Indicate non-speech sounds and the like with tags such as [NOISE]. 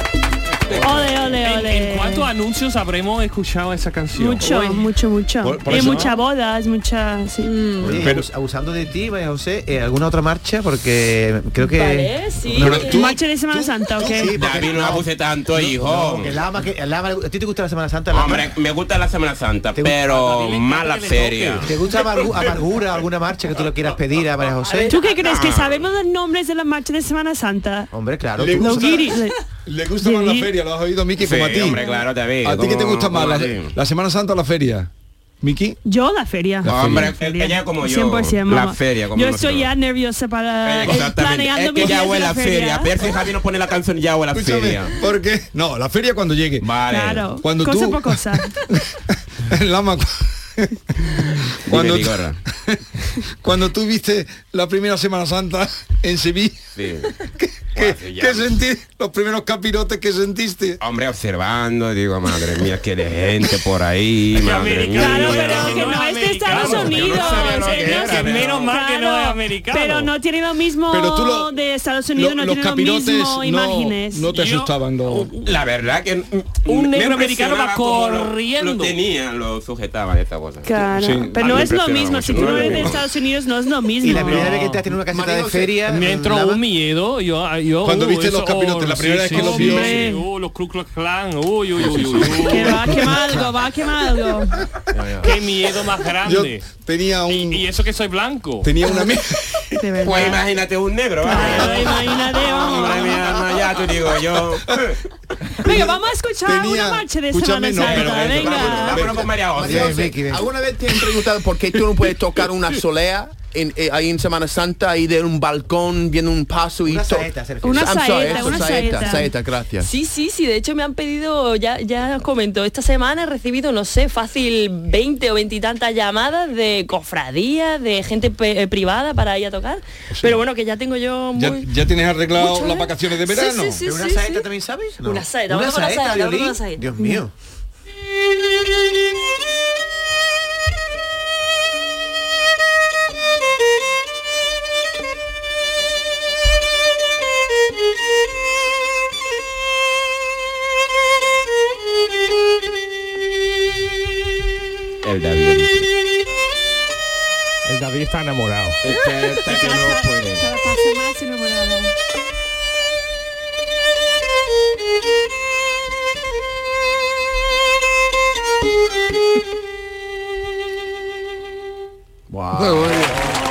Ole, ole, ¿En- ole. ¿En cuántos anuncios habremos escuchado esa canción? Mucho, mucho, mucho. Por- por y eso- muchas bodas, muchas... Sí. Oye, abus- abusando de ti, María José, eh, ¿alguna otra marcha? Porque creo que... Vale, sí. Pero tú- Marcha de Semana Santa, ¿ok? Sí, porque- David, no la puse tanto, hijo. No, que la ama, que la ama- ¿A ti te gusta la Semana Santa? La ama? Hombre, me gusta la Semana Santa, pero más la serie. ¿Te gusta amargu- amargura, alguna marcha que tú le quieras pedir a María José? Ah, ¿Tú qué crees? ¿Que sabemos los nombres de las marchas de Semana Santa? Hombre, claro. Le tú- gusta- Los guiris. le- Le gusta más la feria, lo has oído Miki Sí, como a ti. hombre, claro, David, pues, ¿A ti qué te ¿cómo- gusta más? cómo La, a ti? la Semana Santa o la feria? Miki. Yo la feria. La Hombre, feria. ella ella como yo. 100%, la mamá. feria como Yo nosotros. estoy ya nerviosa para eh, planeando Es que mis ya días de huele la a feria. A ver si Javi nos pone la canción ya huele a Escúchame, feria. ¿Por qué? No, la feria cuando llegue. Vale. Claro, Cuando [LAUGHS] cosa tú- por cosa. Lama, cu- [LAUGHS] cuando, Dime, tú- Vigorra. [LAUGHS] cuando tú viste la primera Semana Santa en Sevilla, Sí. [LAUGHS] ¿qué, Hace ya. qué sentí? Los primeros capirotes que sentiste. Hombre, observando, digo, madre mía, que de gente por ahí, madre mía. Claro, pero que no es de Estados Unidos. es- que menos mal que no es Claro, americano. Pero no tiene lo mismo Pero tú lo- de Estados Unidos, no tiene lo mismo imágenes. Yo- asustaban los... La verdad que Un me negro americano va impresionaba cómo lo- corriendo. Lo tenían, lo sujetaban esta cosa. Claro, pero A no mí es lo impresionaba mismo. mucho, Si tú no es eres lo de mismo. Estados Unidos, no es lo mismo. Y la primera vez que te has tenido una caseta de feria... eh, Me entró Lama, un miedo, yo, ah, yo Cuando viste los capirotes, oh, la primera vez que los vio. sí, oh, los Ku Klux Klan, uy, uy, uy, uy, uy. Que [LAUGHS] va a [LAUGHS] quemar algo, va a quemar algo. qué miedo más grande. tenía un... Y, y eso que soy blanco. Tenía una [LAUGHS] Pues imagínate un negro, ¿vale? Imagínate, vamos. Madre mía, no, ya te digo yo. Venga, vamos a escuchar una marcha de Semana Santa. Venga. Vámonos con María José. María José, ¿Alguna vez te han preguntado por qué tú no puedes tocar una solea? en- eh, ahí en Semana Santa, ahí de un balcón, viendo un paso y Una todo. saeta, se refiere. Una I'm sorry, saeta, eso, una saeta. saeta, gracias. Sí, sí, sí, de hecho me han pedido, ya, ya os comento, esta semana he recibido, no sé, fácil 20 o 20 y tantas llamadas de cofradías, de gente pe- eh, privada para ir a tocar. Pero bueno, que ya tengo yo muy... Ya, ya tienes arreglado Mucho, las ¿eh? vacaciones de Sí, verano. sí, sí, ¿Pero una sí, saeta sí. también sabes? No. Una saeta, Una vamos con la saeta, saeta, vamos con violín. la saeta. Dios mío. El David. El David está enamorado. este [LAUGHS] Pasa más enamorada.